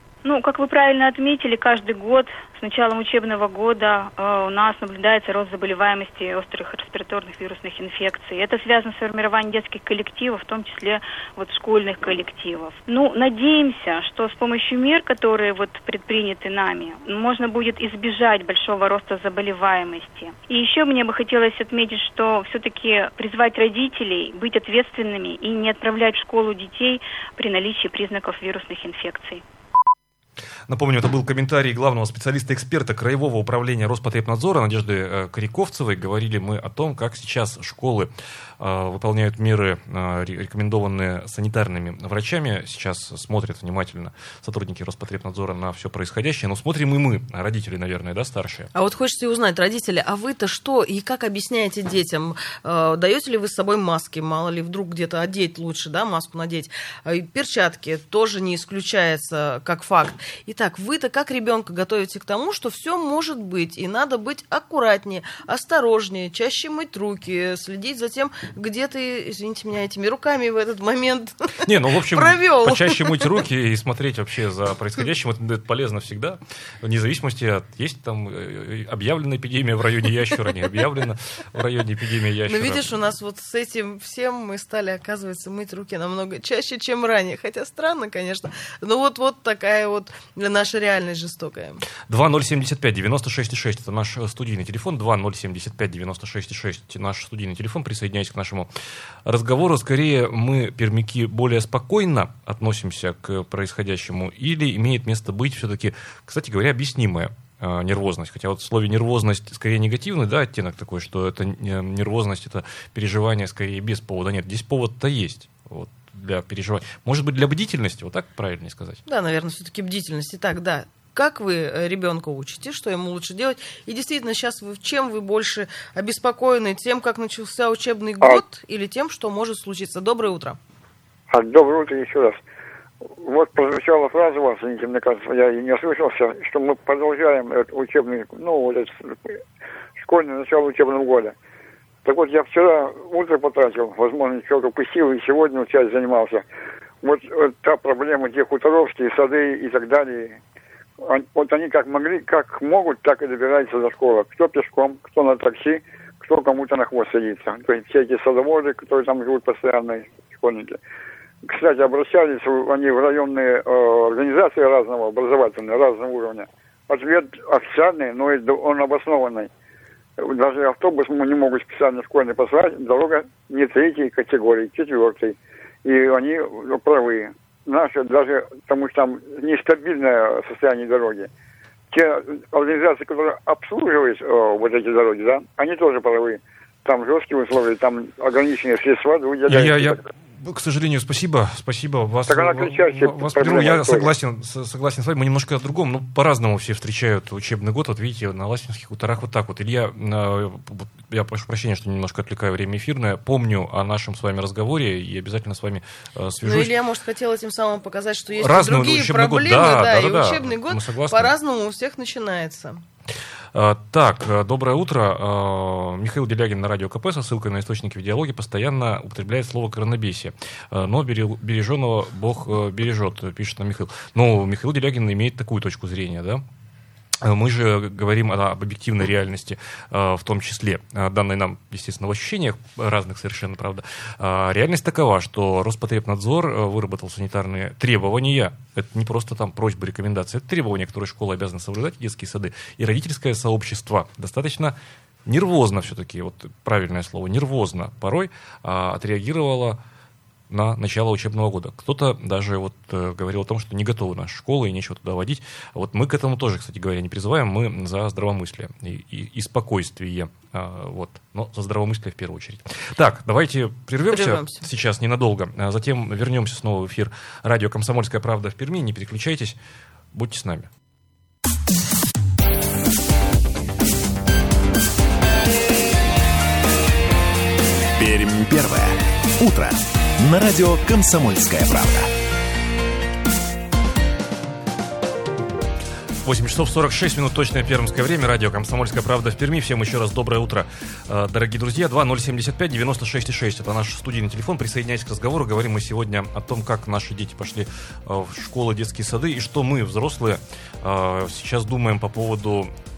Ну, как вы правильно отметили, каждый год с началом учебного года э, у нас наблюдается рост заболеваемости острых респираторных вирусных инфекций. Это связано с формированием детских коллективов, в том числе вот школьных коллективов. Ну, надеемся, что с помощью мер, которые вот предприняты нами, можно будет избежать большого роста заболеваемости. И еще мне бы хотелось отметить, что все-таки призвать родителей быть ответственными и не отправлять в школу детей при наличии признаков вирусных инфекций. Напомню, это был комментарий главного специалиста-эксперта Краевого управления Роспотребнадзора Надежды э, Коряковцевой. Говорили мы о том, как сейчас школы э, выполняют меры, э, ре- рекомендованные санитарными врачами. Сейчас смотрят внимательно сотрудники Роспотребнадзора на все происходящее. Но смотрим и мы, родители, наверное, да, старшие. А вот хочется узнать, родители, а вы-то что и как объясняете детям? Даете ли вы с собой маски? Мало ли вдруг где-то одеть лучше, да, маску надеть? Перчатки тоже не исключается как факт. Итак, вы-то как ребенка готовите к тому, что все может быть, и надо быть аккуратнее, осторожнее, чаще мыть руки, следить за тем, где ты, извините меня, этими руками в этот момент Не, ну, в общем, провел. почаще мыть руки и смотреть вообще за происходящим. Это, это полезно всегда, вне зависимости от... Есть там э, объявлена эпидемия в районе ящера, не объявлена в районе эпидемии ящера. видишь, у нас вот с этим всем мы стали, оказывается, мыть руки намного чаще, чем ранее. Хотя странно, конечно. Но вот, вот такая вот наша реальность жестокая. 2075-96-6 это наш э, студийный телефон. 2075-96-6 наш студийный телефон. Присоединяйтесь к нашему разговору. Скорее, мы, пермяки, более спокойно относимся к происходящему или имеет место быть все-таки, кстати говоря, объяснимая э, нервозность. Хотя вот в слове нервозность скорее негативный, да, оттенок такой, что это не- нервозность, это переживание скорее без повода. Нет, здесь повод-то есть. Вот для переживания. Может быть, для бдительности, вот так правильнее сказать. Да, наверное, все-таки бдительность. Итак, да, как вы э, ребенка учите, что ему лучше делать? И действительно, сейчас вы, чем вы больше обеспокоены? Тем, как начался учебный год, или тем, что может случиться? Доброе утро. А, Доброе утро еще раз. Вот прозвучала фраза у вас, извините, мне кажется, я и не ослышался, что мы продолжаем этот учебный, ну, вот этот школьное начало учебного года. Так вот, я вчера утро потратил, возможно, что-то упустил, и сегодня часть занимался. Вот, вот та проблема, те хуторовские сады и так далее, вот они как могли, как могут, так и добираются до школы. Кто пешком, кто на такси, кто кому-то на хвост садится. То есть все эти садоводы, которые там живут постоянно, школьники. Кстати, обращались они в районные э, организации разного образовательные, разного уровня. Ответ официальный, но он обоснованный. Даже автобус мы не могут специально школьный послать, дорога не третьей категории, четвертой. И они правы. Наши даже, потому что там нестабильное состояние дороги. Те организации, которые обслуживают э, вот эти дороги, да, они тоже правы. Там жесткие условия, там ограниченные средства выделяются. Я, я, к сожалению, спасибо, спасибо. Вас, Так она кричащая вас проблема. Я согласен, согласен с вами. Мы немножко о другом. Ну, по-разному все встречают учебный год. Вот видите, на Ласинских хуторах вот так вот. Илья, э, я прошу прощения, что немножко отвлекаю время эфирное. Помню о нашем с вами разговоре и обязательно с вами э, Ну, свяжусь. Илья, может, хотел этим самым показать, что есть и Разный другие учебный год. проблемы, Да, да, да, и да, да. учебный год Мы согласны. по-разному у всех начинается. А, Так, э, доброе утро. А, Михаил Делягин на радио КП со ссылкой на источники в диалоге постоянно употребляет слово коронабесие. А, Но бере- береженого Бог э, бережет, пишет нам Михаил. Ну, Михаил Делягин имеет такую точку зрения, да? А Мы же говорим об объективной реальности, э, в том числе, э, данной нам, естественно, в ощущениях разных совершенно, правда. Реальность такова, что Роспотребнадзор э, выработал санитарные требования. Это не просто там просьбы, рекомендации, это требования, которые школа обязана соблюдать, детские сады. И родительское сообщество достаточно нервозно все-таки, вот правильное слово, нервозно порой отреагировало на начало учебного года. Кто-то даже вот э, говорил о том, что не готовы наши школы и нечего туда водить. Вот мы к этому тоже, кстати говоря, не призываем. Мы за здравомыслие и, и, и спокойствие. А, вот. Но за здравомыслие в первую очередь. Так, давайте прервемся, Прервемся. сейчас ненадолго. А затем вернемся снова в эфир радио «Комсомольская правда» в Перми. Не переключайтесь. Будьте с нами. Пермь первое. Утро. На радио «Комсомольская правда». 8 часов 46 минут, точное пермское время. Радио «Комсомольская правда» в Перми. Всем еще раз доброе утро, э, дорогие друзья. 2075 96 6. Это наш студийный телефон. Присоединяйтесь к разговору. Говорим мы сегодня о том, как наши дети пошли э, в школы, детские сады, и что мы, взрослые, э, сейчас думаем по поводу